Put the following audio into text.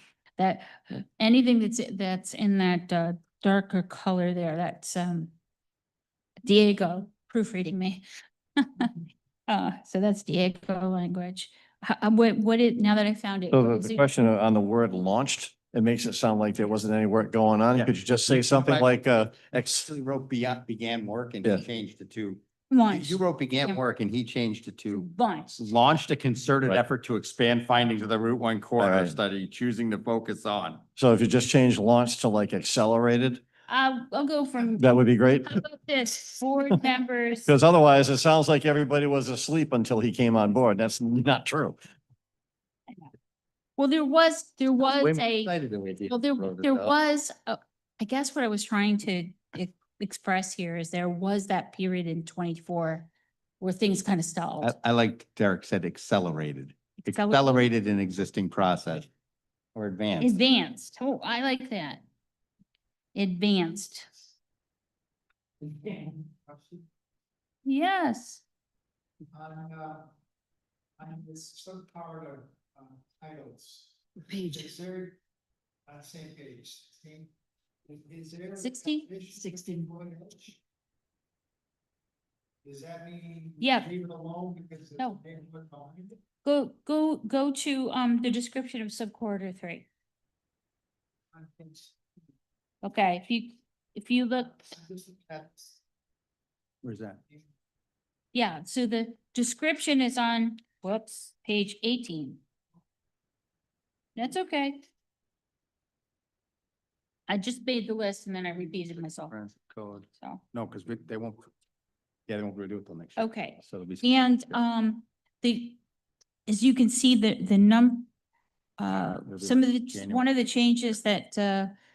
that, anything that's, that's in that uh, darker color there, that's, um, Diego proofreading me. Uh, so that's Diego language. Ho- uh, what, what it, now that I found it. So what the- is the it- question on the word launched, it makes it sound like there wasn't any work going on. Yeah. Could you just say something Right. like, uh, ex, Actually wrote began, began work and Yeah. he changed it to, you- Launch, you wrote began Yeah. work and he changed it to launch. launched a concerted Right. effort to expand findings of the Route One corridor Alright. study, choosing to focus on. so if you just change launch to like accelerated, Uh, I'll go from, that would be great. how about this, board members, Because otherwise, it sounds like everybody was asleep until he came on board. That's not true. well, there was, there Way was more a. excited than we did Well, there, wrote it there up. was, a- I guess what I was trying to e- express here is there was that period in twenty-four where things kind of I, stalled. I like Derek said accelerated, Acceler- accelerated an existing process or advanced. Advanced. Oh, I like that. Advanced. Yes. on, uh, on this subpart of, um, titles. Is there, uh, same page, same, is- is there? a 60? definition of 60. neighborhood? Does that mean? Yeah. Leave it alone because. of No. the neighborhood behind it? Go, go, go to, um, the description of subquarter three. I think so. Okay, if you, if you look, I'm just looking at this. Where's that? yeah, so the description is on, whoops, page eighteen. That's okay. I just made the list and then I repeated myself, Transit Code. so, No, because we, they won't, yeah, they won't redo it till next year. okay. So it'll be. And, um, the, as you can see, the, the num, uh, It'll be some of the, January. one of the changes that, uh,